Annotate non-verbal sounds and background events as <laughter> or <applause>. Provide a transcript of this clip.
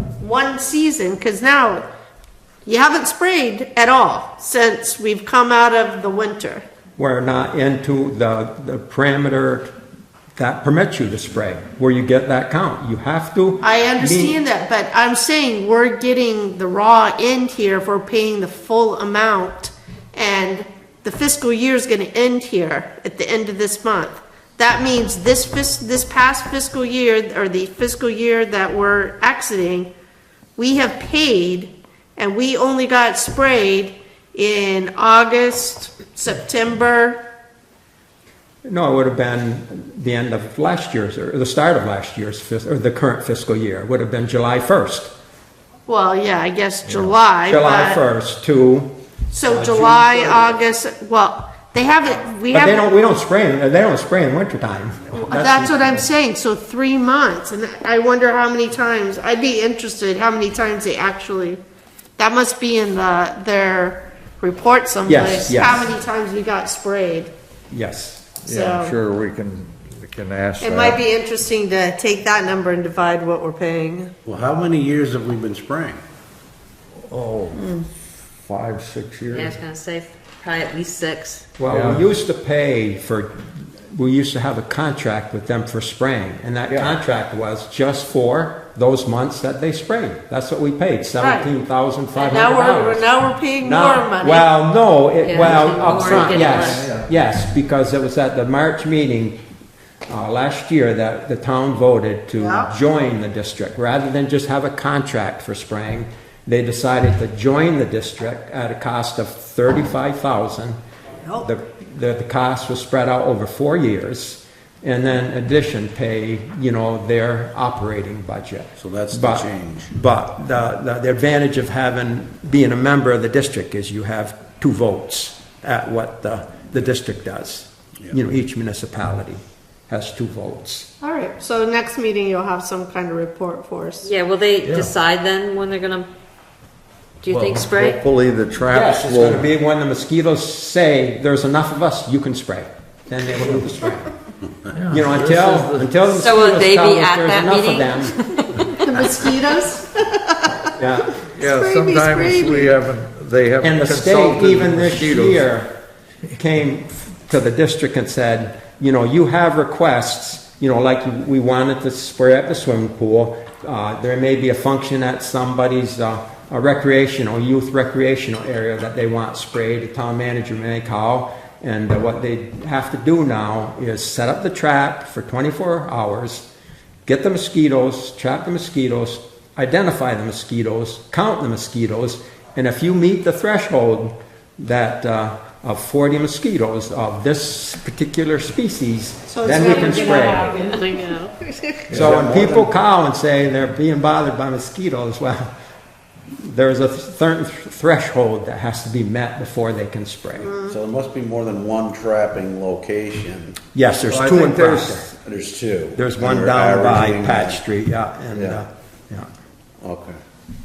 one season, cause now you haven't sprayed at all since we've come out of the winter. We're not into the, the parameter that permits you to spray, where you get that count. You have to. I meet- understand that, but I'm saying we're getting the raw end here if we're paying the full amount. And the fiscal year's gonna end here at the end of this month. That means this fis, this past fiscal year, or the fiscal year that we're exiting, we have paid, and we only got sprayed in August, September, No, it would have been the end of last year's, or the start of last year's, fis- or the current fiscal year. It Would have been July 1st. well, yeah, I guess July, July but- 1st to, So Uh, June July, 30th. August, well, they haven't, we but they don't, haven't, we don't spray, in- they don't spray in wintertime. that's what I'm saying, so three months, and I wonder how many times, I'd be interested how many times they actually, that must be in the, their report someplace, yes. how many times we got sprayed. Yes. Yeah, I'm So- sure we can, we can ask It might that. be interesting to take that number and divide what we're paying. Well, how many years have we been spraying? Oh, five, six Mm. Yeah, I was years. gonna say probably at least six. Well, Yeah. we used to pay for, we used to have a contract with them for spraying, and that Yeah. contract was just for those months that they sprayed. That's what we paid, seventeen thousand five And hundred now we're, dollars. now we're paying more money. Well, no, it, Yeah, well, more upfront, getting yes, yes, because it was at the March meeting, uh, last year that the town voted Yeah. to join the district. Rather than just have a contract for spraying, they decided to join the district at a cost of thirty-five thousand. The, the, the cost was spread out over four years, and then in addition pay, you know, their operating budget. So that's the But- change. But the, the- the advantage of having, being a member of the district is you have two votes at what the, the district does. You know, each municipality has two votes. All right, so next meeting you'll have some kind of report for us. Yeah, will they Yeah. decide then when they're gonna, do you think Well, spray? Hopefully the traps Yes, it's gonna will, be when the mosquitoes say, there's enough of us, you can spray, then they will do the spray. You know, until, until the So will mosquitoes they be tell us at there's that enough of meeting? them. The mosquitoes? <laughs> Yeah. yeah, Spray me, spray sometimes me. we haven't, they haven't And the state, consulted even this mosquitoes. year, came to the district and said, you know, you have requests, you know, like we wanted to spray at the swimming pool. Uh, there may be a function at somebody's, uh, a recreational, youth recreational area that they want sprayed, the town manager may call. And what they have to do now is set up the trap for twenty-four hours, get the mosquitoes, trap the mosquitoes, identify the mosquitoes, count the mosquitoes, and if you meet the threshold that uh, of 40 mosquitoes of this particular species, So it's then we never can gonna spray. happen, I know. So when people call and say they're being bothered by mosquitoes, well, there's a certain threshold that has to be met before they can spray. Mm. So there must be more than one trapping location. Yes, there's Well, I two think in there's- Proctor. There's two. There's And one we're down by averaging- Patch Street, yeah, and, Yeah. uh, yeah. Okay.